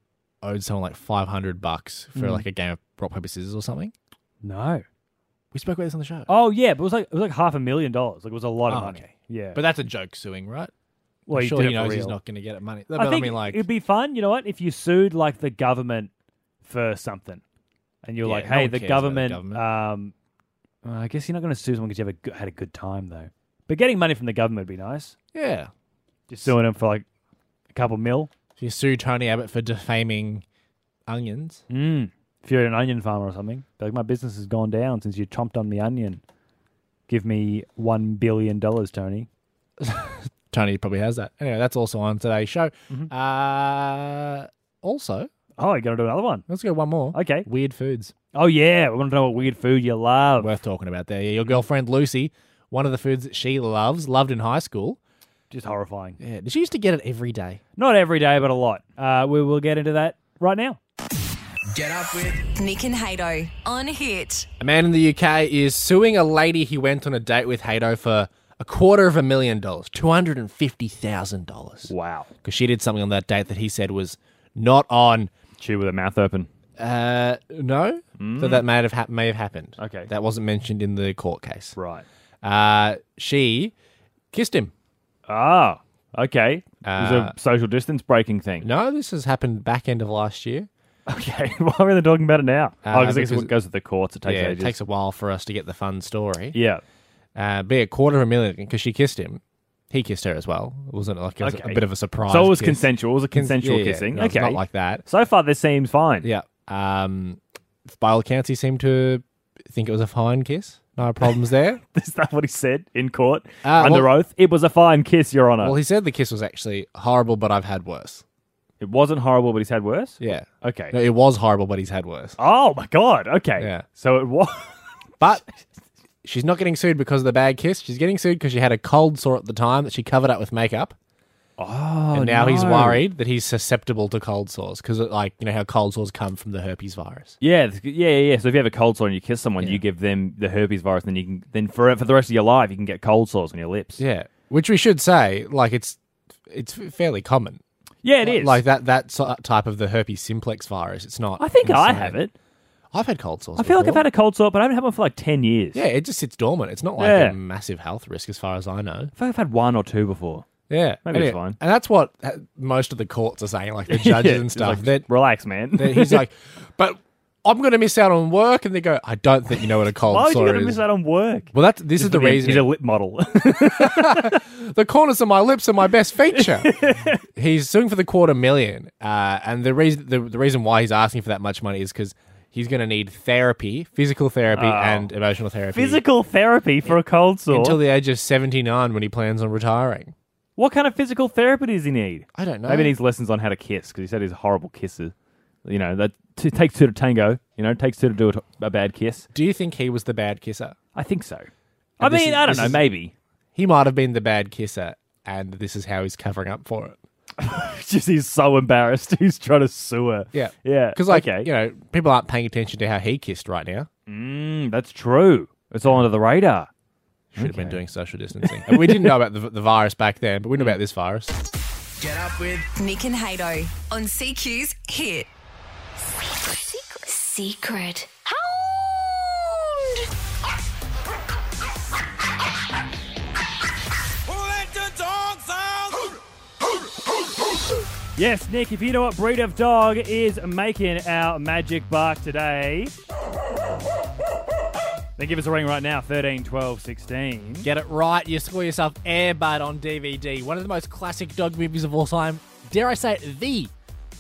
owed someone like five hundred bucks for Mm. like a game of rock paper scissors or something. No. We spoke about this on the show, Oh yeah, but it was like it was like half a million dollars. Like it was a lot of Oh, money. okay. Yeah, but that's a joke suing, right? well, I'm you sure did he it for knows he's real. not going to get it money. I But I, think mean, like, it'd be fun. You know what? If you sued like the government for something, and you're Yeah, like, no hey, one the, cares about the government, government. Um, well, I guess you're not going to sue someone because you have a good, had a good time though. But getting money from the government would be nice. yeah, Just suing them for like a couple mil. if you sue Tony Abbott for defaming onions, Mm. If you're an onion farmer or something, be like my business has gone down since you chomped on me onion. Give me one billion dollars, Tony. Tony probably has that. Anyway, that's also on today's show. Mm-hmm. Uh, also, Oh, you got to do another one. let's go one more. Okay. Weird foods. Oh yeah, we want to know what weird food you love. worth talking about there. Yeah, your girlfriend Lucy, one of the foods that she loves, loved in high school. Just horrifying. Yeah, she used to get it every day. Not every day, but a lot. Uh, we will get into that right now. Nick and Hato on Hit. A man in the UK is suing a lady he went on a date with Hato for a quarter of a million dollars, two hundred and fifty thousand dollars, Wow. because she did something on that date that he said was not on. Chew with her mouth open. Uh, no, so that may have hap may have happened. Mm. Okay. that wasn't mentioned in the court case. Right. Uh, she kissed him. Ah. Okay. it was Uh, a social distance breaking thing. No, this has happened back end of last year. Okay. Why are we talking about it now? Uh, oh, because because- it goes to the courts. It takes yeah, ages. it takes a while for us to get the fun story. yeah. uh, be a quarter of a million because she kissed him. He kissed her as well. It wasn't like a, Okay. a bit of a surprise. So it was kiss. consensual. It was a Cons- consensual yeah, yeah, kissing. no, it's okay. not like that. so far, this seems fine. Yeah. Um, by all accounts, he seemed to think it was a fine kiss. No problems there. Is that what he said in court Uh, under well- oath? It was a fine kiss, Your Honor. well, he said the kiss was actually horrible, but I've had worse. it wasn't horrible, but he's had worse. Yeah. Okay. No, it was horrible, but he's had worse. Oh my God. Okay. Yeah. So it was. But she's not getting sued because of the bad kiss. She's getting sued because she had a cold sore at the time that she covered up with makeup. Oh. and now he's no. worried that he's susceptible to cold sores because, like, you know how cold sores come from the herpes virus. Yeah, th- yeah, yeah. yeah. So if you have a cold sore and you kiss someone, you give them the herpes virus, and then you can then for for the rest of your life you can get cold sores on your lips. Yeah, which we should say, like it's it's fairly common. Yeah, it is. Like that that so- uh, type of the herpes simplex virus. It's not. I think I insane. have it. I've had cold sores. I feel like I've had a cold sore, but I haven't had one for like 10 years. Yeah, it just sits dormant. It's not like Yeah. a massive health risk, as far as I know. I feel like I've had one or two before. Yeah, Maybe and it's it- fine. And that's what uh, most of the courts are saying, like the judges Yeah, and it's stuff. like, that, relax, man. that he's like, but I'm going to miss out on work, and they go, I don't think you know what a cold Why would you sore going to is. miss out on work? Well, that's this is the He's a- reason. He's a lip model. the corners of my lips are my best feature. he's suing for the quarter million, uh, and the reason the, the reason why he's asking for that much money is because he's going to need therapy, physical therapy, and emotional therapy physical therapy for a cold sore. until the age of seventy nine when he plans on retiring. what kind of physical therapy does he need? I don't know. Maybe he needs lessons on how to kiss because he said he's a horrible kisser. You know, that t- takes two to tango. You know, takes two to do a, t- a bad kiss. Do you think he was the bad kisser? I think so. I this mean, is- I don't this know. is- maybe He might have been the bad kisser, and this is how he's covering up for it. just he's so embarrassed. He's trying to sue her. Yeah, yeah. Because like okay, you know, people aren't paying attention to how he kissed right now. Mm, that's true. It's all under the radar. Should have been doing social distancing. And we didn't know about the, the virus back then, but we knew about this virus. Get up with Nick and Hato on CQ's Hit. Secret. Secret. Who let the dogs out? Yes, Nick. If you know what breed of dog is making our magic bark today, then give us a ring right now. 13, 12, 16. Get it right, you score yourself Airbud on DVD. One of the most classic dog movies of all time. Dare I say it, the